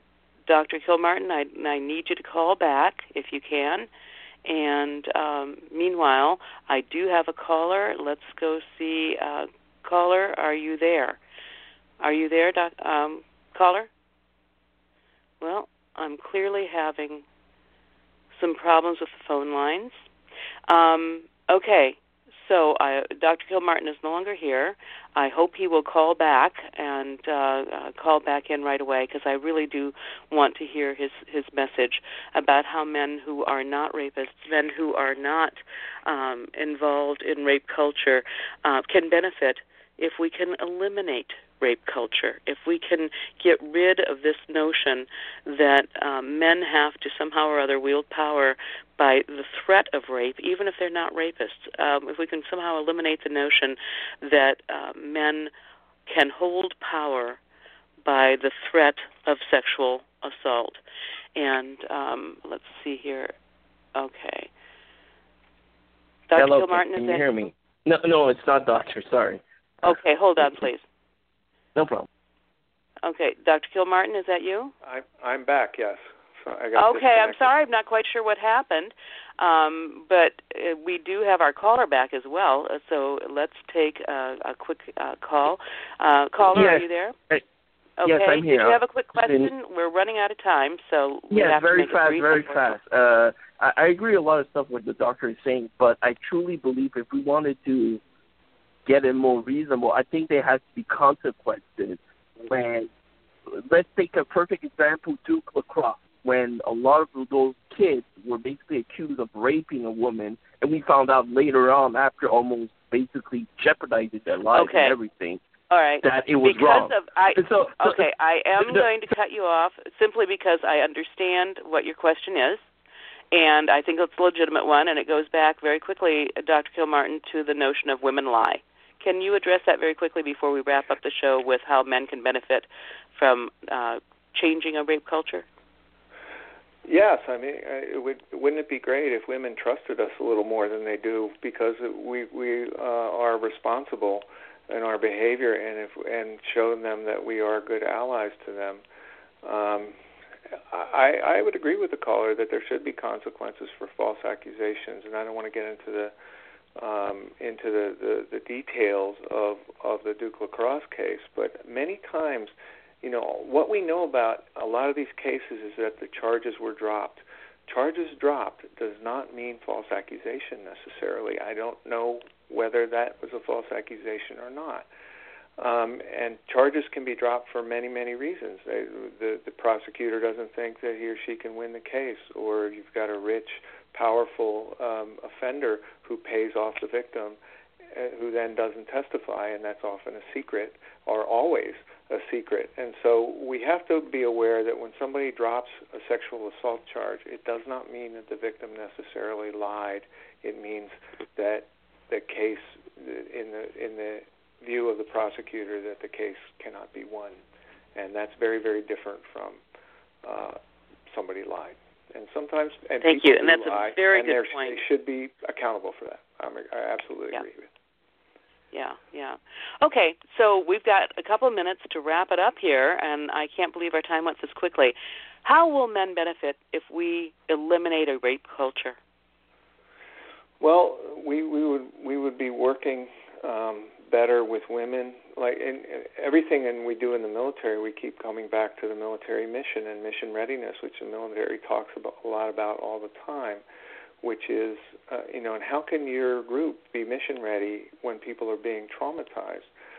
Dr. Kilmartin, I, I need you to call back if you can. And um, meanwhile, I do have a caller. Let's go see. Uh, caller, are you there? Are you there, doc, um, caller? Well, I'm clearly having some problems with the phone lines. Um, okay, so I, Dr. Kilmartin is no longer here. I hope he will call back and uh, uh, call back in right away because I really do want to hear his his message about how men who are not rapists, men who are not um, involved in rape culture, uh, can benefit if we can eliminate rape culture, if we can get rid of this notion that um, men have to somehow or other wield power by the threat of rape, even if they're not rapists, um, if we can somehow eliminate the notion that uh, men can hold power by the threat of sexual assault. And um, let's see here. Okay. Dr. Hello, Kilmartin, can you hear me? No, no, it's not doctor. Sorry. Okay, hold on, please. No problem. Okay, Dr. Kilmartin, is that you? I'm I'm back. Yes. So I got okay, I'm sorry. I'm not quite sure what happened, um, but uh, we do have our caller back as well. Uh, so let's take a, a quick uh, call. Uh, caller, yes. are you there? Okay. Yes, I'm here. Did you have a quick question? We're running out of time, so we yes, have very to make fast, brief, very fast. Uh, I, I agree a lot of stuff what the doctor is saying, but I truly believe if we wanted to get it more reasonable, I think there has to be consequences when let's take a perfect example, Duke lacrosse, when a lot of those kids were basically accused of raping a woman, and we found out later on, after almost basically jeopardizing their lives Okay. and everything, All right. that it was because wrong. of I so, so- okay, I am the- going to cut you off simply because I understand what your question is, and I think it's a legitimate one, and it goes back very quickly, Dr. Kilmartin, to the notion of women lie. Can you address that very quickly before we wrap up the show with how men can benefit from uh, changing a rape culture? Yes, I mean, it would wouldn't it be great if women trusted us a little more than they do because we we uh, are responsible in our behavior and if and show them that we are good allies to them. Um, I I would agree with the caller that there should be consequences for false accusations, and I don't want to get into the um, into the, the the details of of the Duke lacrosse case, but many times you know, what we know about a lot of these cases is that the charges were dropped. Charges dropped does not mean false accusation necessarily. I don't know whether that was a false accusation or not. Um, and charges can be dropped for many, many reasons. They, the, the prosecutor doesn't think that he or she can win the case, or you've got a rich, powerful um, offender who pays off the victim, uh, who then doesn't testify, and that's often a secret, or always a secret. And so we have to be aware that when somebody drops a sexual assault charge, it does not mean that the victim necessarily lied. It means that the case, in the in the view of the prosecutor, that the case cannot be won, and that's very very different from uh, somebody lied. And sometimes, and Thank people you, and that's a lie, very and good point. They should be accountable for that. I'm, I absolutely Yeah. agree with. Yeah, yeah. Okay, so we've got a couple of minutes to wrap it up here, and I can't believe our time went this quickly. How will men benefit if we eliminate a rape culture? Well, we we would we would be working um, better with women. Like in, in everything and we do in the military, we keep coming back to the military mission and mission readiness, which the military talks about a lot about all the time. Which is, uh, you know, and how can your group be mission ready when people are being traumatized?